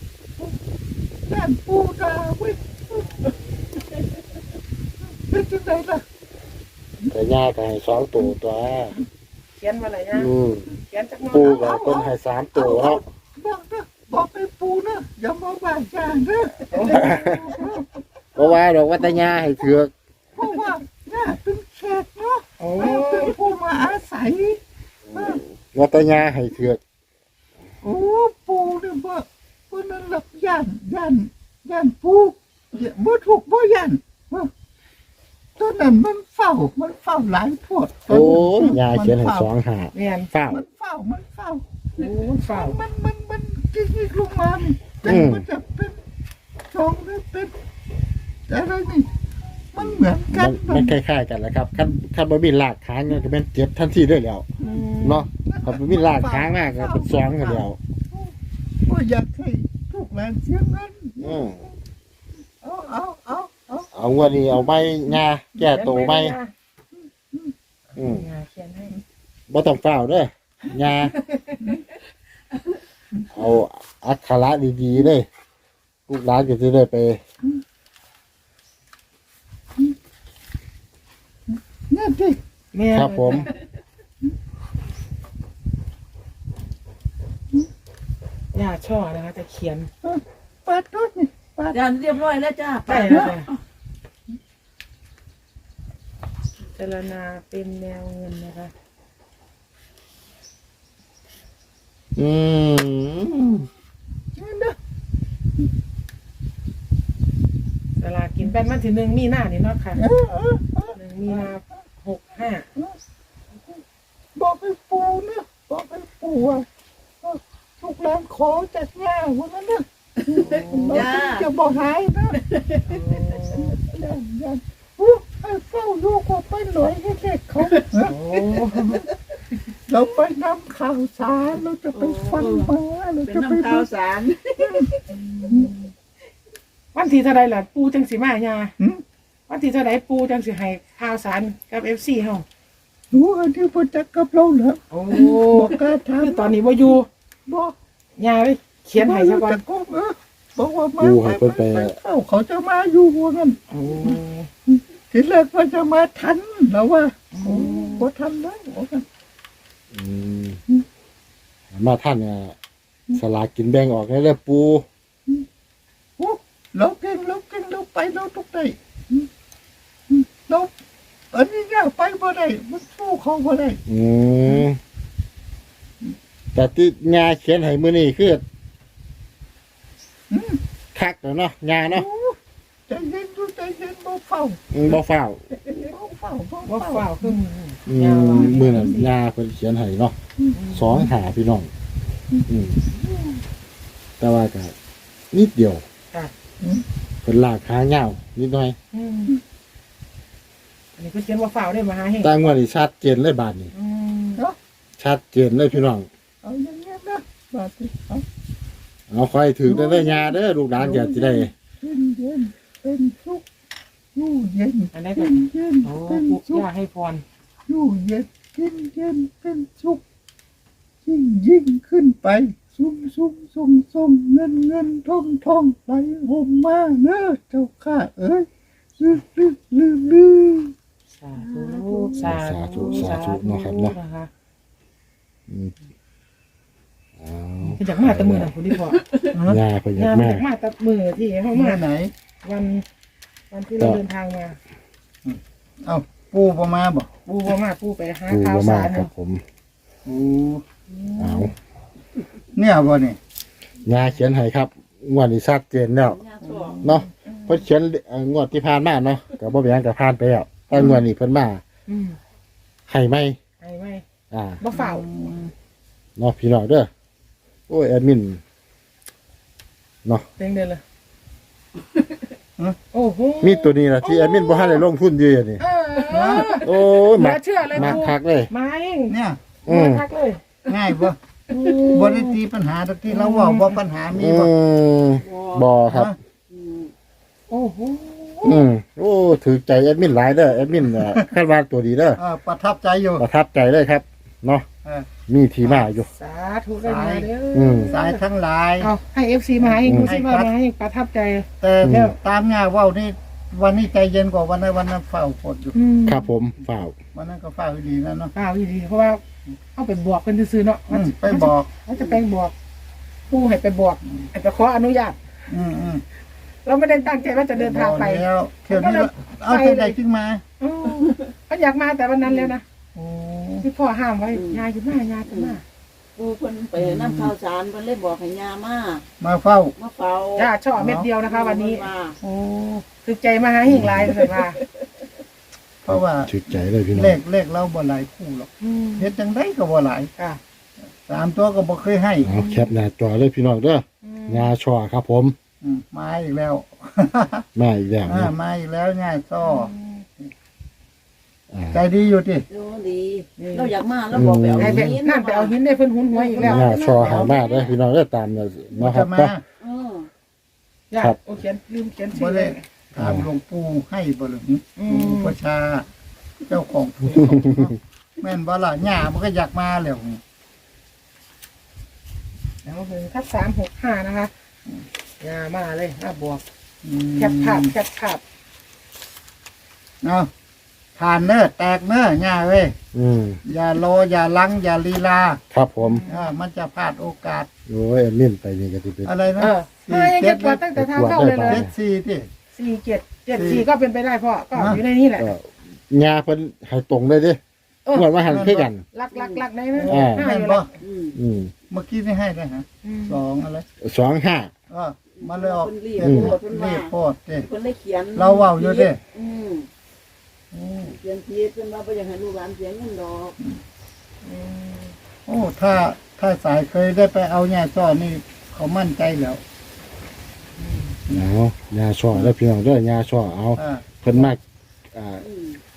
แม่ปูดาเว้ยเป็นจังไดล่ะแต่ยาก็ให้สองตัวตัว เขียนมาเลยยาอืมเขียนจักหน่อยปูก็เพิ่นให้สามตัวเนาะบอกนะบอกให้ปูนะอย่ามาบ้านจางนะเพราะว่าดอกวัตยาให้เถือกเพราะว่าเนี่ยเป็นแขกเนาะโอ้เป็นผู้มาอาศัย วัตยาให้เถือกโอ้ปูเนี่ยบ่บ่นั่นหลับยันยันยันปูอย่าบ่ถูกบ่ยันตอนนั้นมันเฝ้ามันเฝ้าหลายพวดโอ้ยยาเขียนให้สองหาแม่นเฝ้ามันเฝ้ามันเฝ้าโอ้เฝ้ามันมันมันจิ๊กๆลงมานี่แต่อืมมันจะเป็นสองหรือเป็นแต่ละนี่มันเหมือนกัมันนมันคล้ายๆกันแหละครับคันคันบ่มีรากค้างเนี่ยก็เป็นเจ็บทันทีเลยแล้วเนาะ คันบ่มีรากค้างมากก็เป็นสองกันแล้วก็อยากให้ทุกแรงเสียงนั้นอืมเอาเอาเอาเอาเอางวดนี้เอาไม้ยาแก้ตัวไม้อืมยาเขียนให้บ่ต้องเฝ้าเด้อยาเอาอักขระดีๆเลยลูกหลานก็จะได้ไปเนี่ยที่แม่ครับผม ยาช่อนะคะจะเขียนเปิดรถนี่เปิดยันเรียบร้อยแล้วจ้าไปได้แล้วจ้ะเจรณาเป็นแนวเงินนะคะ อืมนี่นะสลากินแป้นวันที่หนึ่งมีหน้านี่เนาะค่ะเออเออเออหนึ่งมีนาหกห้าบอกให้ปูนะบอกให้ปูว่าทุกแรงขอจากแง่วันนั้นนะจะบอกหายนะยันยันอู้ให้เฝ้าลูกออกไปหน่อยให้เด็กเขาโอ้เราไปนำข่าวสารเราจะไปฟังมาเราเป็นจะไปน้ำข้าวสารวันที่เท่าไรล่ะปูจังสิมาญาหืมวันที่เท่าไรปูจังสิให้ข่าวสารกับเอฟซีเฮารู้อันที่พ่อจักกับเราเหรอโอ้บอกกล้าถามคือตอนนี้ว่าอยู่บอก ยาไปเขียนให้ซะก่อนแต่ก็เออบอกว่ามาดูให้เพิ่นไป เข้าเขาจะมาอยู่ว่างั้นโอ้ทีแรกว่าจะมาทันแล้วว่าโอ้บ่ทันแล้วว่างั้นอืมมาท่านเนี่ยสลากกินแบ่งออกได้แล้วปูโอ้เราเก่งเราเก่งเราไปเราทุกได้อืมอืมเราอันนี้เนี่ยไปบ่ได้มันสู้เขาบ่ได้อืม แต่ที่งาเขียนให้มื้อนี้คืออืมคักแล้วเนาะงาเนาะโอ้ใจเย็นดูใจเย็นบ่เฝ้าอืมบ่ฟ้าวบ่เฝ้าบ่ว่าเฝ้าฝ่าวขึ้นอืมมื้อนั้นงาเพิ่นเขียนให้เนาะสองหาพี่น้องอืมแต่ว่าก็นิดเดียวค่ะเพิ่นลากขาเหย้านิดหน่อย อืมอันนี้ก็เขียนว่าฝ่าวได้มาหาให้แต่งวดนี้ชัดเจนเลยบาดนี้ อืมเนาะชัดเจนเลยพี่น้องเอาอย่างเงี้ยนะ บาดนี้เอาเอาคอยถือได้ได้ยาเด้อลูกหลานจะสิได้เย็นเย็นเป็นสุขอยู่เย็นอันนี้ก็เย็นเย็นโอ้เป็นปุ๊สุขย่าให้พรอยู่เย็นเย็นเย็นเป็นสุขยิ่งยิ่งขึ้นไปสุ่มสุ่มสุ่มสุ่มเงินเงินทองทองไหลห่มมาเนอะเจ้าข้าเอ้ยลืมลืมลืมลืม สาธุสาธุสาธุเนาะครับเนาะนะคะ อืมเอา เป็นจากมาแตะมือนะคุณที่พอยาเพิ่นอยากงานมาจากมาแตะมือที่เข้าเมื่มาอไหน วันวันที่เราเดินทางมาเอ้าปูประมาบอกปูบ่มาปูไปหาปูข่าวบ่มาสารครันะบผมโอ้เอาเนี่ยบ่นี่ยาเขียนให้ครับงวดนี้ชัดเจนแล้วยาชอบเนาะเพิ่นเขียนเอ่องวดที่ผ่านมาเนาะก็บ่เป็นหยังก็ผ่านไปแล้วแต่งวดนี้เพิ่นมาอืมให้ไหมให้ไหมอ่าบ่ฝ่าวเนาะพี่น้องเด้อ โอ้ยแอดมินเนาะเต็งเดินเลยโอ้โหมีตัวนี้ล่ะที่แอดมินบ่ทันได้ลงทุนอยู่อย่างนี้เออโอ้ยเหลืมัอกเชื่อเลยมักปูคักเลย มาเองเนี่ย อืม มาทักเลยง่ายบ่บ่ได้ตีปัญหาตะกี้เราเว่าบ่ปัญหามีอืบ่มบ่ครับ ฮะอืมโอ้โหอืมโอ้ถือใจแอดมินหลายเด้อแอดมินเอ่อคาดว่าตัวดีเด้อเออประทับใจอยู่ประทับใจเลยครับ เนาะ เออ มีทีมาอยู่ สาธุได้มาเด้ออืม สายทั้งหลาย เอาให้เอฟซีมาให้ดูสิว่ามาให้ประทับใจ แต่อืมตามง่ายเว่านี่วันนี้ใจเย็นกว่าวันนั้นวันนั้นเฝ้าฝนอยู่อืมครับผมฝ่าววันนั้นก็เฝ้าอยู่ดีนะเนาะเปล่าอีดีเพราะว่าเอาไปบวกเป็นซื้อๆเนาะอืมไปบอก เขาจะไปบวกผู้ให้ไปบวกให้ไปขออนุญาต อืมอืมเราไม่ได้ตั้งใจว่าจะเดินทางไป บอกแล้วเที่ยวนี้เอาใจใดขึ้นมาอืมเขาอยากมาแต่วันนั้นแล้วนะโอ้ ที่พ่อห้ามไว้ยายจะมายายจะมาปูเพิ่นไปนำข้าวสารเพิ่นเลยบอกให้ยามามาเฝ้า มาเฝ้าย่าช่อเม็ดเดียวนะคะ วันนี้ มาโอ้คือใจมาหาหิ่งลายเลยว่าเพราะว่าถือใจเลยพี่น้อเลงขเลขเราบ่หลายคู่หรอกอืมเฮ็ดจังไดก็บ่หลายค่ะสามตัวก็บ่เคยให้ เอาแคปหน้าจอเลยพี่น้องเด้ออืมงาช่อครับผม อืมมาอีกแล้ว มาอีกแล้วอ่านะมาอีกแล้วง่ายซ้ออ่า ใจดีอยู่ติดูดี เราอยากมาเราบอกไปเอาให้ไปหินนั่นไปเอาหินได้เพิ่นหุนหัวอีกแล้วงาช่อหามาได้อพี่น้องเด้อตามเนาะบ่ครัจะบมา เนาะ เออย่าครับ โอเขียนลืมเขียนบ่ชื่อเลได้ย ถามหลวงปู่ให้บ่หรืออืมหลวงปู่ประชา เจ้าของภูแม่นบ่ล่ะหญ้ามันก็อยากมาแล้วแล้วคือทักสามหกห้านะคะยามาเลยมาบวกอืมแคปภาพแคปภาพเอา ผ่านเน้อแตกเน้อหญ้าเว้ยอืมอย่าโลอย่าลังอย่าลีลาครับผมอ่ามันจะพลาดโอกาสโอ้ยแอดมินไปนี่ก็สิเป็น อะไรนะเออมายังเก็บกวาดตั้งแต่ทางเข้าเลยเลเจ็ยดสี่ที่ สี่เจ็ดเจ็ดสี่ก็เป็นไปได้พ่อก็อยู่ในนี้แหละก็งาเพิ่นให้ตรงเลยเด้เอองวดว่าหันคือกันลักลักลักในนั้นอ่า ห้าแม่อนยู่บ่แล้วอืมอืมเมื่อกี้นี่ให้ได้ฮะอืมสองอะไรสองห้า เออมันเลยออกเพิ่นรีบเจ็ดโพดเพิ่นรีว่าบโพดเด้เพิ่นเลยเขียนเราเว้าอยู่เด้อืม เขียนผิดเพิ่นว่าบ่อยากให้ลูกหลานเสียเงินดอกอืมโอ้ถ้าถ้าสายเคยได้ไปเอาหญ้าซ้อนี่ เขามั่นใจแล้วเอางาช่อแล้วพี่น้องเด้องาช่อเอาอ่าเพิ่นมากอ่าอืม